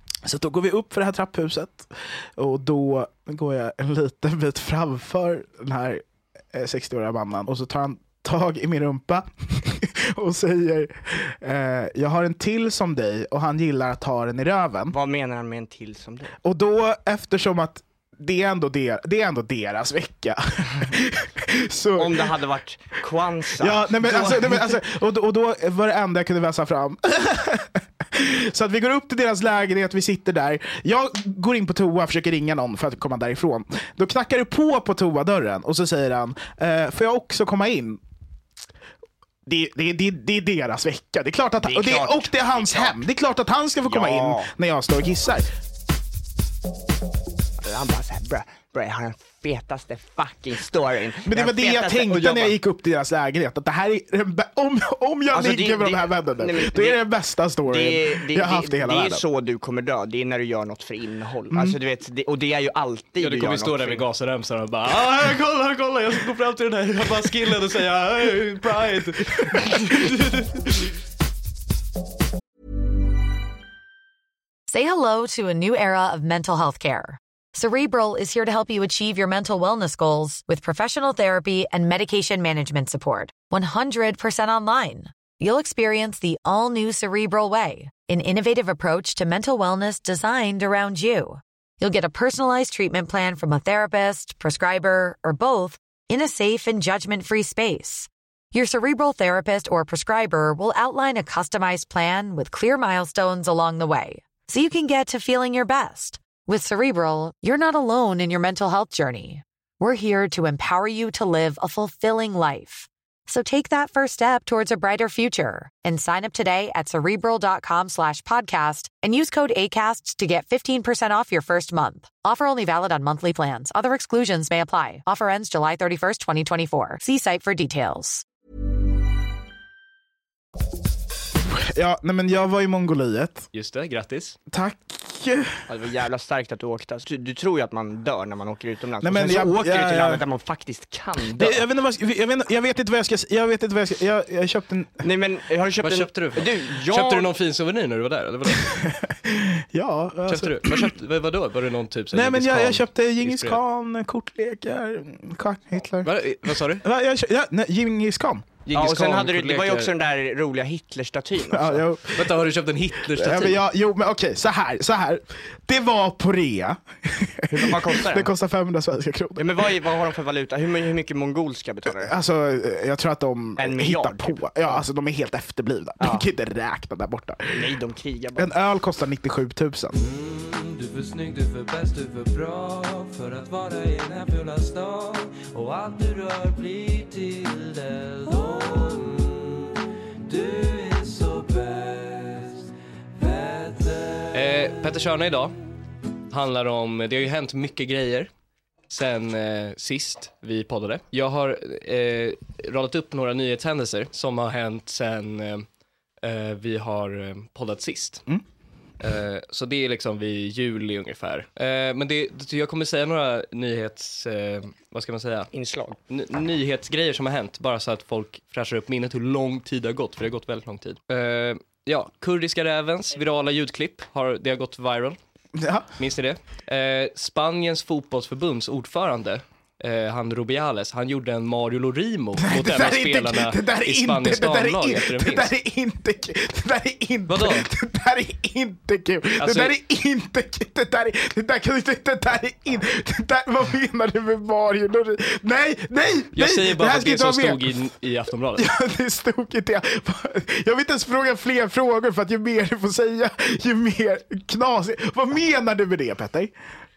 Så då går vi upp för det här trapphuset och då går jag en liten bit framför den här eh, 60-åriga mannen och så tar han tag i min rumpa och säger eh, jag har en till som dig och han gillar att ha den i röven. Vad menar han med en till som dig? Och då eftersom att det är ändå, der, det är ändå deras vecka. så, Om det hade varit Kwanzaa. Ja, nej men, då- alltså, nej, men, alltså, och, då- och då var det enda jag kunde vässa fram. Så att vi går upp till deras lägenhet, vi sitter där. Jag går in på toa och försöker ringa någon för att komma därifrån. Då knackar det på på toadörren och så säger han, eh, får jag också komma in? Det, det, det, det är deras vecka. Det är klart att han, Det är och, det, klart. och det är hans Det är klart. hem. Det är klart att han ska få komma Ja. in när jag står och gissar. Han bara såhär, bra, bra, jag har den fetaste fucking storyn. Men det Den var det jag fetaste- och tänkte när bara- jag gick upp till deras lägenhet. Att det här är den bä- om, om jag Alltså, det- ligger med de det- här vännerna, nej, men då är det- det den bästa storyn Det, det, jag har haft i det, hela det är världen. Mm. så du kommer dö, det är när du gör något för innehåll. Alltså, du vet, det, och det är ju alltid Ja, du kommer gör ju stå något där för vid innehåll. gasremsan och bara ah, kolla, kolla, jag ska gå fram till den här bara skillen och säga "Hey, pride. Say hello to a new era of mental health care. Cerebral is here to help you achieve your mental wellness goals with professional therapy and medication management support. 100% online. You'll experience the all new Cerebral Way, an innovative approach to mental wellness designed around you. You'll get a personalized treatment plan from a therapist, prescriber, or both in a safe and judgment free space. Your cerebral therapist or prescriber will outline a customized plan with clear milestones along the way so you can get to feeling your best. With Cerebral, you're not alone in your mental health journey. We're here to empower you to live a fulfilling life. So take that first step towards a brighter future and sign up today at cerebral.com slash podcast and use code ACAST to get 15% off your first month. Offer only valid on monthly plans. Other exclusions may apply. Offer ends July 31st, 2024. See site for details. Ja, nej men jag var i Mongoliet. Just det, grattis. Tack. Ja, det var jävla starkt att du åkte. Alltså, du, du tror ju att man dör när man åker utomlands. Nej, Nej, men men och sen så jag- åker du jag- till landet jag- där man faktiskt kan dö. Jag, jag, vet inte vad, jag, vet, jag vet- jag vet inte vad jag ska Jag vet inte vad jag ska Jag, jag köpte en... Nej men har du köpt Vad en... köpte du för något? du jag... Alltså- Köpte du någon fin souvenir när du var där? Eller vadå? Ja. alltså- Köpte du? Vad köpte, vad, vadå? Var det någon typ sån Nej men Djingis jag, Khan- jag köpte Djingis inspirerad? Khan, kortlekar, kak, Hitler. Va? Va, eh, vad sa du? Jag, kö- ja, nej, Djingis Khan. Ja, Djingis och sen Khan, hade du, det var ju kortlekar. också den där roliga Hitlerstatyn också. Ja, jo. Vänta, har du köpt en Ja, men Hitler-staty? jag, jo men okej, så här, så här. Det var på rea. Hur- Vad kostar Det den? kostar 500 svenska Ja, kronor. men vad, är, vad har de för valuta? Hur, my- hur mycket mongolska betalar du? Alltså eh, jag tror att de En hittar miljard, typ. på. Ja, alltså de är helt efterblivna. De kan inte räkna där borta. Nej, de krigar bara. En öl kostar 97 000. Mm. Du är för snygg, du är för bäst, du är för bra för att vara i den här fula stan och allt du rör blir till eld Mm, Du är så bäst, väder Eh, Petter Körne idag handlar om, det har ju hänt mycket grejer sen eh, sist vi poddade. Jag har eh, radat upp några nyhetshändelser som har hänt sen eh, eh, vi har eh, poddat sist. Eh, så det är liksom vid juli ungefär. Eh, men det, jag kommer säga några nyhets, eh, vad ska man säga? Inslag. N- nyhetsgrejer som har hänt, bara så att folk fräschar upp minnet hur lång tid det har gått, för det har gått väldigt lång tid. Eh, ja, Kurdiska rävens virala ljudklipp, har, det har gått viral. Ja. Minns ni det? Eh, Spaniens fotbollsförbunds ordförande, eh, han Rubiales, han gjorde en Mario Lorimo mot en av spelarna i Spaniens det där är damlag in- efter en Det där vinst. är inte kul. Det där är inte, Vadå? det där är inte kul. Alltså- det där är inte kul. Det där, är, det där kan du inte, det där är inte, det där, vad menar du med Mario Lori? Nej, nej, Jag nej! säger bara det här att ska det inte som vara stod med. i, i Aftonbladet. Det stod inte jag. Jag vill inte ens fråga fler frågor för att ju mer du får säga, ju mer knas. Vad menar du med det Petter?